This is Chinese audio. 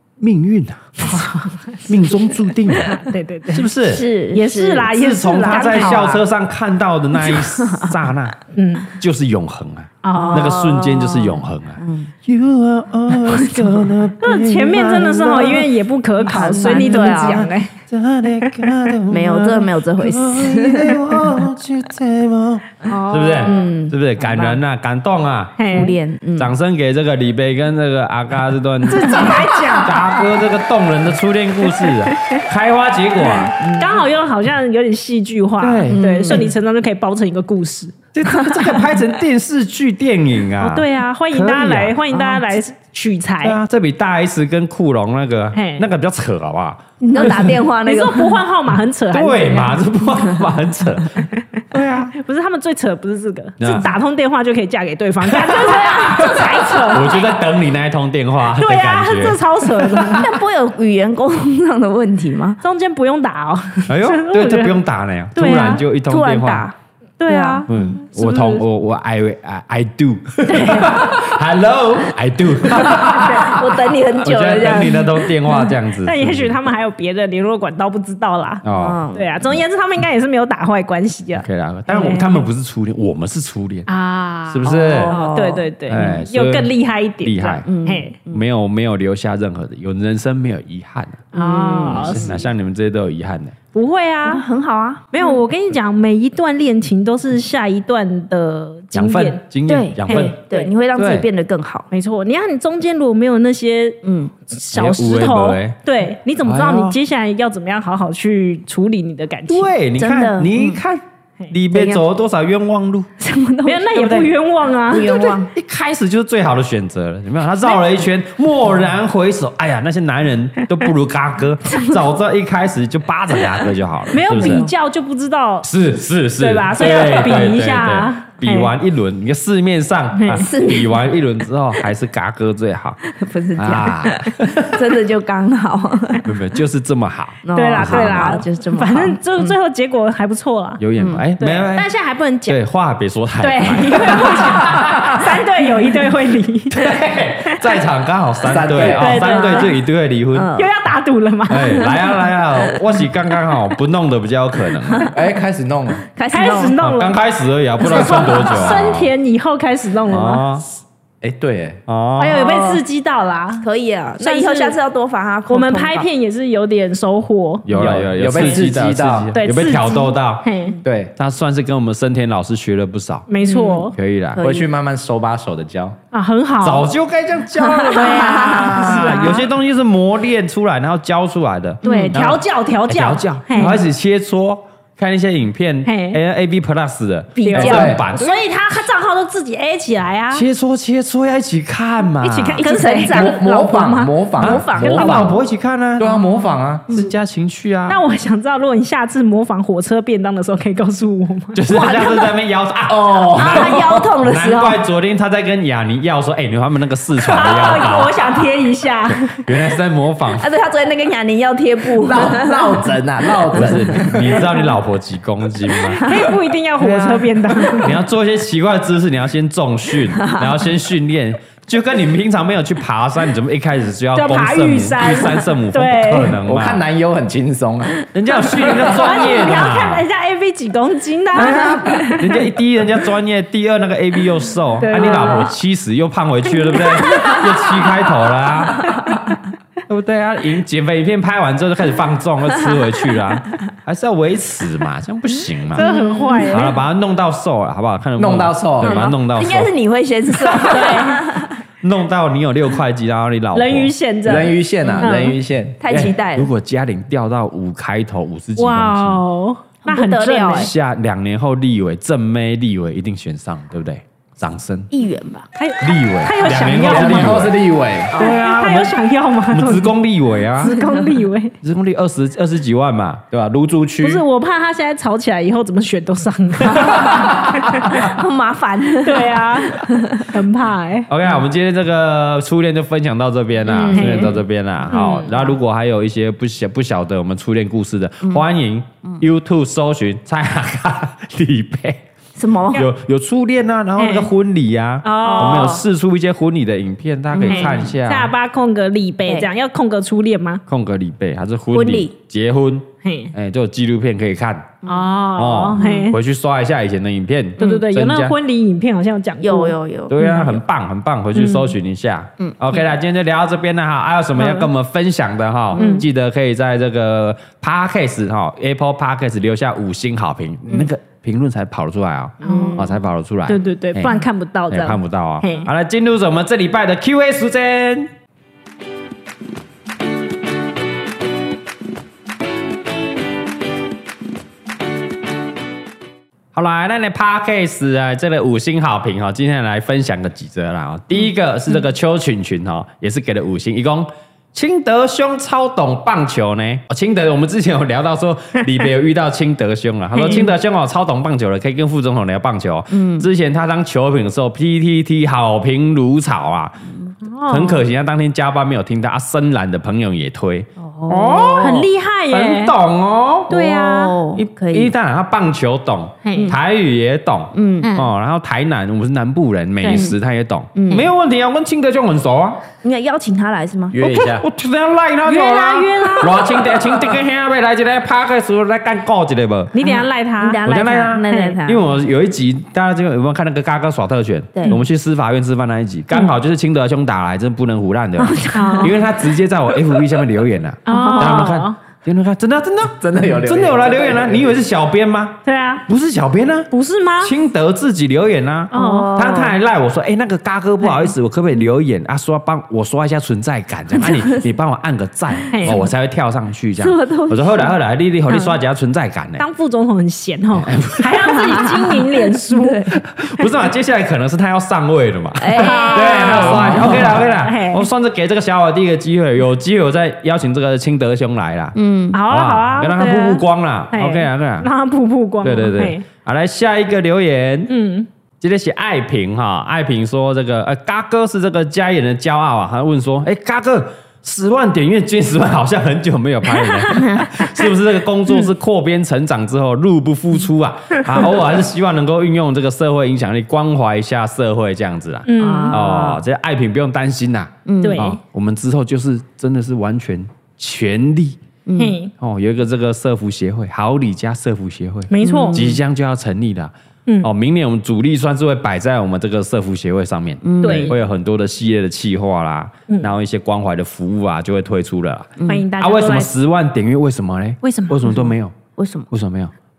命运 啊，命中注定啊，对对对，是不是？啊是也是啦，也自是啦从他在刚好啊校车上看到的那一刹那，嗯，就是永恒啊，哦那个瞬间就是永恒啊。You are always gonna be 那前面真的是哦， my 因为也不可考，蛮所以你怎么讲呢？没没有，这个没有这回 事。对不对？哦嗯，对不对？感人啊，感动啊！嘿初恋，嗯，掌声给这个李贝跟这个阿嘎这段，这怎么讲？达哥这个动人的初恋故事 啊，开花结果啊！刚好又好像有点戏剧化，对对，顺理成章就可以包成一个故事。这这这个拍成电视剧、电影啊，对啊，欢迎大可以家来，啊欢迎大家来取对材。啊，这比大 S 跟库龙那个嘿那个比较扯，好不好？ 你要打电话那你个说，不换号码很扯，还是对怎样？嘛， 这不蛮扯。不是他们最扯，不是这个，啊是打通电话就可以嫁给对 方，干这才这才扯。我就在等你那一通电话的啊对感啊，这觉。超扯的，那不会有语言沟通上的问题 吗？中间不用打哦。 哎我觉得呦，对，这不用打呢，突对啊然就一通突然电话打。，对啊，嗯，不我是同我我 I I I do，Hello，I do，我等你很我久在了这等你样。那通电话这样子。但也许他们还有别的联络管道，不知道啦。嗯哦对啊，总而言之，他们应该也是没有打坏关系啊。 ，OK 啦，但我们他们不是初恋，我们是初恋，啊是不是？哦对对对嗯哎，又所以更厉害一点，厉害这样嗯嘿，没有没有留下任何的，有人生没有遗憾啊。哦，哪像你们这些都有遗憾的？不会啊，啊，很好啊，没有，我跟你讲，每一段恋情都是下一段的经养分验，、经对验、养嘿分，对，你会让自己对变得更好。 没错。你看你中间如果没有那些嗯，小石头哎有的没的，对，你怎么知道哎呦你接下来要怎么样好好去处理你的感情？对，你真的看，你看里面走了多少冤枉路，什么都没有，那也不冤枉啊不。冤对 枉。，一开始就是最好的选择了，有没有？他绕了一圈，蓦然回嗯首，哎呀，那些男人都不如嘎 哥，早知道一开始就巴着嘎哥就好了，没有是不比是？较就不知道，是是是，对吧所以要对对比一下啊对对嘿比完一轮，你看市面上啊市面比完一轮之后，还是嘎哥最 好不是这样，啊！真的就刚好。没有没有，就是这么好，对啦哦对好啦，就是这么好。反正最最后结果还不错啦。嗯有眼吧？哎，嗯对没有，没有但现在还不能讲。对，话别说太对， 满。因为不 讲三对有一对会离，在场刚好三对对啊，对嗯三对对就一对会离婚。又要打赌了嘛？哎，来啊来啊，我是刚刚好，不弄的比较有可能啊。 哎，开 始弄了，开开始始弄哦刚了，开始而已啊，不知道算多久啊。 生田以后开始弄了吗？啊哎，对，哎，啊哎呦，有被刺激到啦！可以啊，那算以后是下次要多罚他。我们拍，片也是有点收获，有了有了有有被刺激到刺对有刺被激挑逗到。嘿，对，他算是跟我们生田老师学了不少，没错可以啦可以，回去慢慢手把手的教。啊，很嗯好早，就该这样教了是啦啊。有些东西是磨练出来，然后教出来的。对，然后调教调教嗯哎调教，哎嘿然后开始切磋，看一些影片哎嘿，A A B Plus 的比较啊哎正版，所以他他账号都自己 A 起来啊，切磋切磋要一起看嘛，一起看，跟跟谁谁长模模 仿，模仿，啊跟模老仿，婆一起看啊，对啊，模仿 啊，增加情趣啊。那我想知道，如果你下次模仿火车便当的时候，可以告诉我吗？就是他下次在那边邀啊，哦，啊， 他腰痛的时难候，怪昨天他在跟雅尼要说，哎，你有他们那个四川的 药啊，我膏，想贴一下，原来是在模仿。 啊，对他昨天那个雅尼要贴 布， 落枕啊，落不是枕，，你知道你老婆几公斤 吗？ 可以不一定要火车便 当。你要做一些奇怪的姿势，你要先重 训，然后先训练，就跟你平常没有去爬山，你怎么一开始就要就要攻爬圣母玉山玉山圣母峰？对不可能嘛！我看男优很轻松啊，人家有训练的而 专业的且啊你要看嘛人。家 AV 几公斤 的啊，人家第一人家专业，第二那 个 A B 又瘦，对啊你老婆七十又胖回去了，对不 对？又七开头啦、对不对啊？ 影减肥影片拍完之后就开始放纵，又吃回去啦、 还是要维持嘛，这样不行嘛真。的很坏好欸。嗯啊了，把它弄到瘦了，好不好？看能不能弄到瘦对，把它弄到瘦应。该是你会先瘦，对，弄到你有六块肌，然后你老婆人鱼线这样，人鱼线啊，嗯人鱼线，太期待哎如了，果嘉玲掉到五开头五十几哇公哦，那很很不得正了欸哎斤，下两年后立委正妹立委一定选上，对不对？掌声， 议员吧，他有立委他有两想年要后两立年后委是立委，对啊，我他有们想要吗？我们职工立 委啊，职工立委。职工立二十二十几万嘛，对吧？卢竹区 不是，我怕他现在吵起来以后怎么选都上。很麻烦。 对啊，很怕哎、 OK 啊，我们今天这个初恋就分享到这边啦，嗯初恋到这边啦。好，然后如果还有一些不晓不晓得我们初恋故事的，嗯欢迎 YouTube 搜寻蔡阿嘎李贝，什么？有有初恋啊，然后那个嗯婚礼啊，哦嗯我们有试出一些婚礼的影片，大家可以看一下下。巴空格李贝这样，要空格初恋吗？空格李贝还是婚婚礼礼结婚，嘿，哎，就有纪录片可以看哦哦，嘿，回去刷一下以前的影片，对对对，有那增加个婚礼影片好像有讲过，有有有，对嗯啊，很棒很棒，回去搜寻一下。嗯，OK 啦，今天就聊到这边了哈。还有什么要跟我们分享的哈？嗯记得可以在这个 Podcast 哈 Apple Podcast 留下五星好评，那个评论才跑得出来哦，哦才跑得出来。嗯对对对，嘿不然看不到嘿这样。哎看不到啊嘿。好了，进入我们这礼拜的 Q&A 时间。好啦，那你 podcast 啊，这个五星好评哦，今天来分享个几则啦哦。第一个是这个邱群群哦，也是给了五星，一共。清德兄超懂棒球呢，哦，清德我们之前有聊到说李北有遇到清德兄 了，他说清德兄哦超懂棒球了，可以跟副总统聊棒球。嗯，之前他当球评的时候，PTT 好评如潮啊，哦很可惜他当天加班没有听到，啊，深蓝的朋友也推，哦，很厉害耶，很懂哦，对啊哦一可一以，旦他棒球懂嗯嘿，台语也懂，嗯哦，然后台南我们是南部人，美食他也懂，没有问题啊，我跟清德兄很熟啊，你要邀请他来是吗？约一下 我。我就这样赖他就好啦，约啦啦，罗清德清德跟兄妹来一个拍个时候来干告一个无。你等一下赖你他等，下我赖就赖他，他赖赖他因为。我有一集，大家这个有没有看那个嘎嘎耍特权？对我们去司法院吃饭那一集，刚好就是清德兄打来，真不能胡乱的，好因为他直接在我 FB 下面留言了。哦大家有没有看？有没有看？真的啊真的啊真的有留言真的有来留言啊了。你以为是小编吗？对啊，不是小编啊，不是吗？清德自己留言啊。哦他他还赖我说，哎、那个嘎哥不好意思，我可不可以留言啊？说帮我刷一下存在感，这样，啊、你你帮我按个赞，嘿哦，我才会跳上去这什么东样。西我说后来后来，丽丽和你刷几下存在感呢、当副总统很闲哦，哎还要自己经营 脸书，不是嘛？接下来可能是他要上位了嘛？哎，对，那我刷一下，OK 啦 OK 啦嘿，我算是给这个小伙第一个机会，有机会我再邀请这个清德兄来啦，嗯，好啊好啊，让他对啊哎曝曝光啦嘿，OK 啦 OK 啦让，他曝曝光，对对对嘿，，好来下一个留言，嗯，今天写爱萍哈，爱萍说这个呃，嘎哥是这个家人的骄傲啊，他问说，哎、嘎哥十万点阅捐十万，好像很久没有拍 了，是不是这个工作是扩编成长之后入不敷出 啊？啊，偶尔还是希望能够运用这个社会影响力，关怀一下社会这样子啊。嗯哦，这爱萍不用担心呐、对，哦，我们之后就是真的是完全全力嘿，哦，有一个这个社服协会，好礼家社服协会，没错，即将就要成立了。嗯，哦，明年我们主力算是会摆在我们这个社服协会上面，嗯对会有很多的系列的企划啦，然后一些关怀的服务啊，就会推出了啦。欢迎大家啊，都来。为什么十万点阅？为什么嘞？为什么为什么都没有？为什么？为什么没有？啊